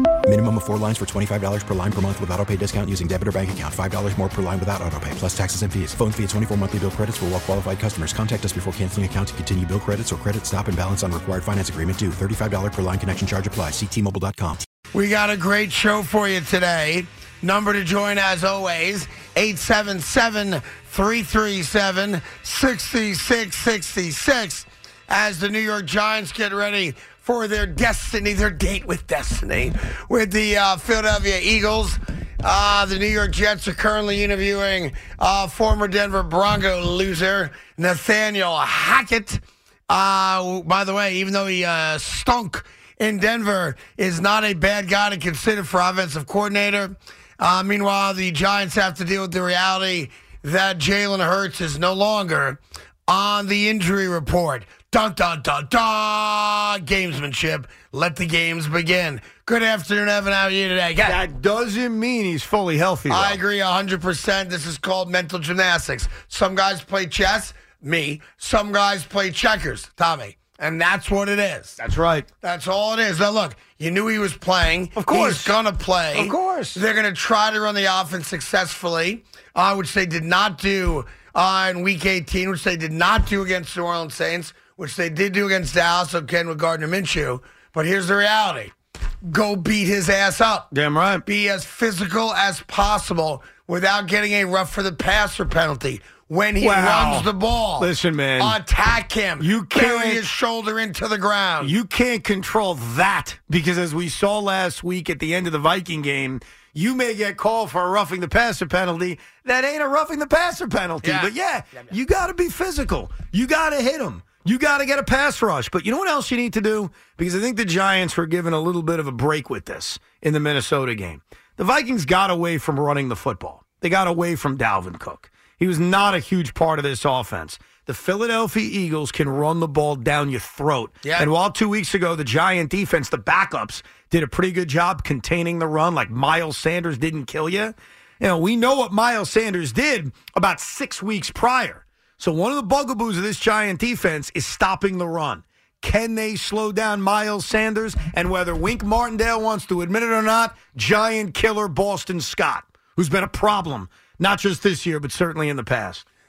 Minimum of four lines for $25 per line per month with auto pay discount using debit or bank account. $5 more per line without auto pay, plus taxes and fees. Phone fee at 24 monthly bill credits for all well qualified customers. Contact us before canceling account to continue bill credits or credit stop and balance on required finance agreement due. $35 per line connection charge apply. Ctmobile.com. We got a great show for you today. Number to join as always, 877-337-6666 as the New York Giants get ready for their destiny, their date with destiny with the uh, Philadelphia Eagles. Uh, the New York Jets are currently interviewing uh, former Denver Bronco loser Nathaniel Hackett. Uh, by the way, even though he uh, stunk in Denver, is not a bad guy to consider for offensive coordinator. Uh, meanwhile, the Giants have to deal with the reality that Jalen Hurts is no longer on the injury report. Dun dun dun dun! Gamesmanship. Let the games begin. Good afternoon, Evan. How are you today? Got- That doesn't mean he's fully healthy. Though. I agree 100%. This is called mental gymnastics. Some guys play chess, me. Some guys play checkers, Tommy. And that's what it is. That's right. That's all it is. Now, look, you knew he was playing. Of course. He's going to play. Of course. They're going to try to run the offense successfully, uh, which they did not do uh, in Week 18, which they did not do against the New Orleans Saints, which they did do against Dallas, okay, with Gardner Minshew. But here's the reality go beat his ass up Damn right. be as physical as possible without getting a rough for the passer penalty when he Wow. runs the ball. Listen, man. attack him. You carry can't- his shoulder into the ground. You can't control that because, as we saw last week at the end of the Viking game, you may get called for a roughing the passer penalty. That ain't a roughing the passer penalty. Yeah. But yeah, you got to be physical. You got to hit him. You got to get a pass rush. But you know what else you need to do? Because I think the Giants were given a little bit of a break with this in the Minnesota game. The Vikings got away from running the football, they got away from Dalvin Cook. He was not a huge part of this offense. The Philadelphia Eagles can run the ball down your throat. Yeah. And while two weeks ago, the Giant defense, the backups, did a pretty good job containing the run, like Miles Sanders didn't kill you. You know, we know what Miles Sanders did about six weeks prior. So one of the bugaboos of this Giant defense is stopping the run. Can they slow down Miles Sanders? And whether Wink Martindale wants to admit it or not, Giant killer Boston Scott, who's been a problem, not just this year, but certainly in the past.